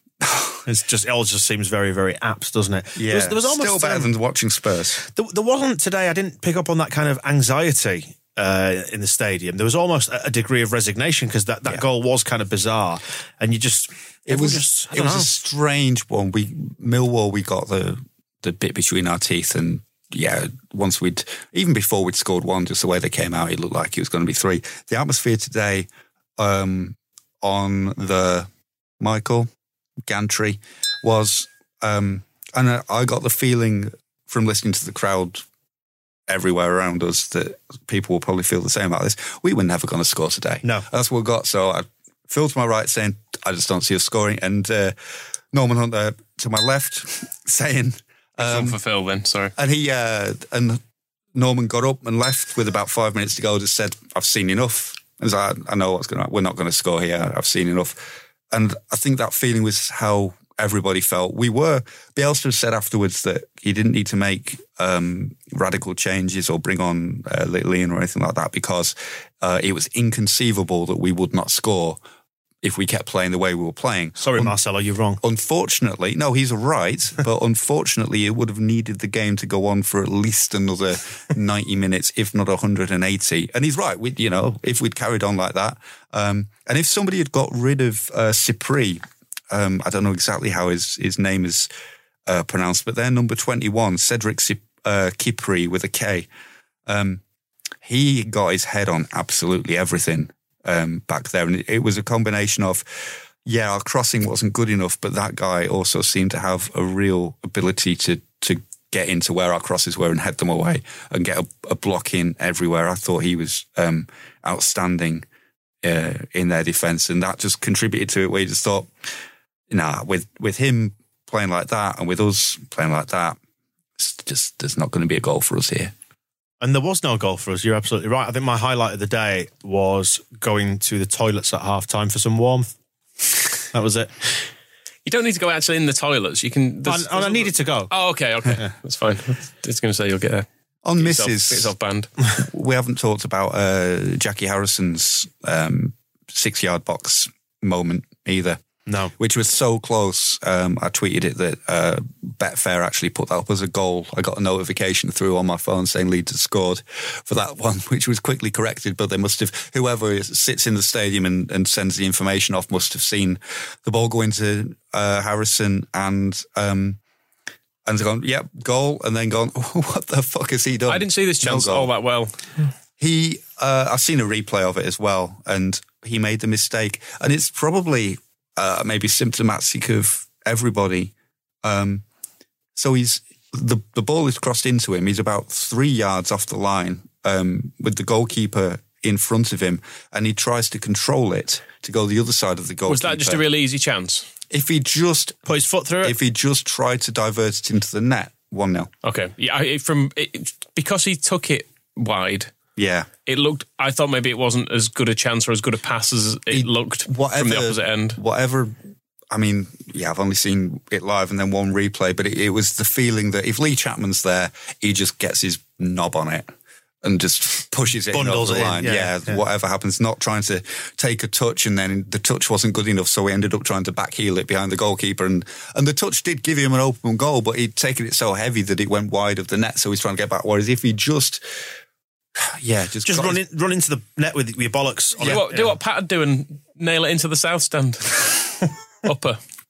It's just it all just seems very very apt, doesn't it? Yeah, there was, there was almost still better um, than watching Spurs. There, there wasn't today. I didn't pick up on that kind of anxiety uh, in the stadium. There was almost a, degree of resignation because that, that goal was kind of bizarre, and you just It was just it was know. a strange one. We Millwall, we got the the bit between our teeth, and yeah, once we'd even before we'd scored one, just the way they came out, it looked like it was going to be three. The atmosphere today um, on the Michael Gantry was, um, and I got the feeling from listening to the crowd everywhere around us that people will probably feel the same about this. We were never going to score today. No. That's what we got. So I feel to my right saying, I just don't see us scoring. And uh, Norman Hunter to my left saying, Um, for Phil then, sorry. and he uh, and Norman got up and left with about five minutes to go. Just said, "I've seen enough." I like, "I know what's going to. We're not going to score here. I've seen enough." And I think that feeling was how everybody felt. We were. Bielsa said afterwards that he didn't need to make um, radical changes or bring on uh, or anything like that because uh, it was inconceivable that we would not score if we kept playing the way we were playing. Sorry, Marcelo, you're wrong. Unfortunately, no, he's right, but unfortunately, it would have needed the game to go on for at least another 90 minutes, if not 180. And he's right. We, you know, if we'd carried on like that, um, and if somebody had got rid of uh, Cipri, um, I don't know exactly how his, his name is uh, pronounced, but they're number 21, Cedric Cip- uh, Kipri with a K, um, he got his head on absolutely everything um, back there. And it, it was a combination of, yeah, our crossing wasn't good enough, but that guy also seemed to have a real ability to, to get into where our crosses were and head them away and get a, a block in everywhere. I thought he was um, outstanding uh, in their defence. And that just contributed to it where you just thought, nah, with, with him playing like that and with us playing like that, it's just there's not going to be a goal for us here. And there was no goal for us. You're absolutely right. I think my highlight of the day was going to the toilets at half time for some warmth. That was it. You don't need to go actually in the toilets. You can. And, there's- I there's- needed to go. Oh, okay, okay, that's fine. I was going to say you'll get a On get yourself- misses, get yourself banned. we haven't talked about uh, Jackie Harrison's um, six yard box moment either. No. Which was so close. Um, I tweeted it that uh, Betfair actually put that up as a goal. I got a notification through on my phone saying Leeds had scored for that one, which was quickly corrected. But they must have, whoever sits in the stadium and, and sends the information off must have seen the ball go into uh, Harrison and. Um, and gone, yep, goal, and then gone, what the fuck has he done? I didn't see this chance goal. all that well. He, uh, I've seen a replay of it as well, and he made the mistake, and it's probably uh, maybe symptomatic of everybody. Um, so he's the the ball is crossed into him. He's about three yards off the line um, with the goalkeeper in front of him, and he tries to control it to go the other side of the goal. Was that just a really easy chance? If he just put his foot through it, if he just tried to divert it into the net, one 0 Okay, yeah, from it, because he took it wide. Yeah, It looked. I thought maybe it wasn't as good a chance or as good a pass as it looked whatever, from the opposite end. Whatever. I mean, yeah, I've only seen it live and then one replay, but it, it was the feeling that if Lee Chapman's there, he just gets his knob on it and just pushes it Bundles over the it in, yeah, Yeah, yeah. whatever happens, not trying to take a touch and then the touch wasn't good enough, so he ended up trying to backheel it behind the goalkeeper, and and the touch did give him an open goal, but he'd taken it so heavy that it went wide of the net, so he's trying to get back. Whereas if he just, yeah, just just run his- in, run into the net with, with your bollocks. on Do it. what, do what Pat would do and nail it into the south stand. Upper.